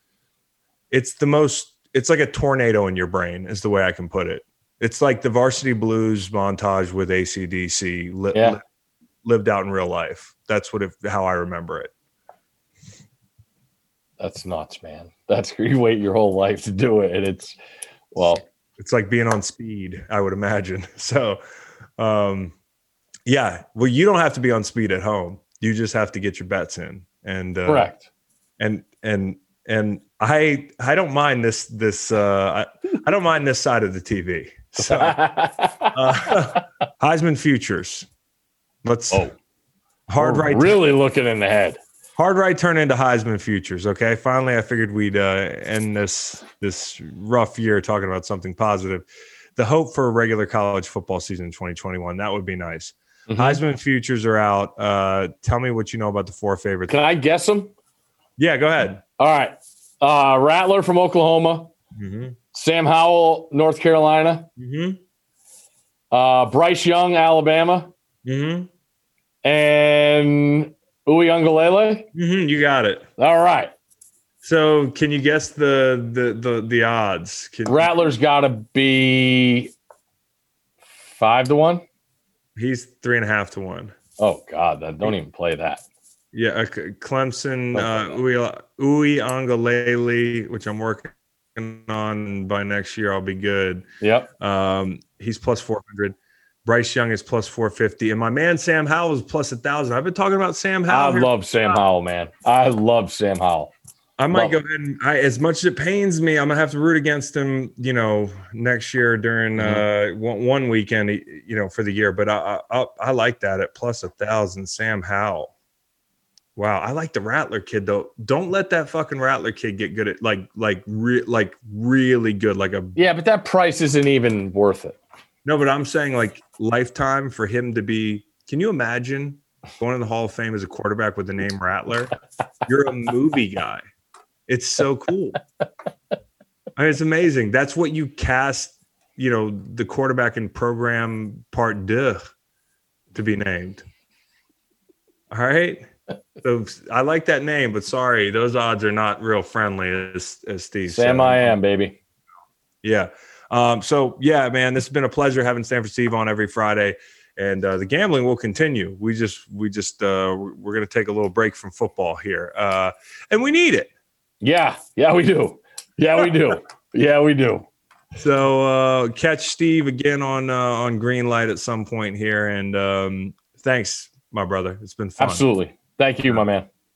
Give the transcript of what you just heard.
it's the most it's like a tornado in your brain, is the way I can put it. It's like the varsity blues montage with ACDC li- Yeah. li- lived out in real life. That's what it, how I remember it. That's nuts, man. That's you wait your whole life to do it, and it's well, It's like being on speed, I would imagine. So, um, yeah. Well, you don't have to be on speed at home. You just have to get your bets in, and uh, correct. and and and I I don't mind this this uh, I, I don't mind this side of the TV. So uh, Heisman futures. Let's oh, hard we're right really looking in the head. hard right turn into Heisman futures. Okay, finally, I figured we'd uh, end this this rough year talking about something positive. The hope for a regular college football season in 2021 that would be nice. Mhm. Heisman futures are out. Uh, tell me what you know about the four favorites. Can I guess them? Yeah, go ahead. All right. Uh, Rattler from Oklahoma, Mm-hmm. Sam Howell, North Carolina, Mm-hmm. uh, Bryce Young, Alabama, Mm-hmm. and Uiagalelei. Mm-hmm. You got it. All right. So, can you guess the the the, the odds? Can, Rattler's got to be five to one. He's three and a half to one. Oh God, that, don't even play that. Yeah, uh, Clemson, uh, Ui Angalele, which I'm working on. By next year, I'll be good. Yep. Um, he's plus 400. Bryce Young is plus 450. And my man Sam Howell is plus a plus 1,000. I've been talking about Sam Howell. I love Sam Howell, man. I love Sam Howell. I might go ahead and I, as much as it pains me, I'm gonna have to root against him, you know, next year during mm-hmm. uh, one, one, weekend, you know, for the year. But I, I, I like that at plus a thousand. Sam Howell. Wow, I like the Rattler kid though. Don't let that fucking Rattler kid get good at like like re- like really good like a Yeah, but that price isn't even worth it. No, but I'm saying like lifetime for him to be can you imagine going in the Hall of Fame as a quarterback with the name Rattler? You're a movie guy. It's so cool. I mean, it's amazing. That's what you cast, you know, the quarterback in program part deux to be named. All right. So I like that name, but sorry, those odds are not real friendly as, as Steve Sam, said. I am, baby. Yeah. Um, so yeah, man, this has been a pleasure having Stanford Steve on every Friday and uh, the gambling will continue. We just we just uh, we're going to take a little break from football here, uh, and we need it. Yeah, yeah, we do. Yeah, we do. yeah, we do. So uh, catch Steve again on uh, on green light at some point here, and um, thanks, my brother. It's been fun. Absolutely. Thank you, my man.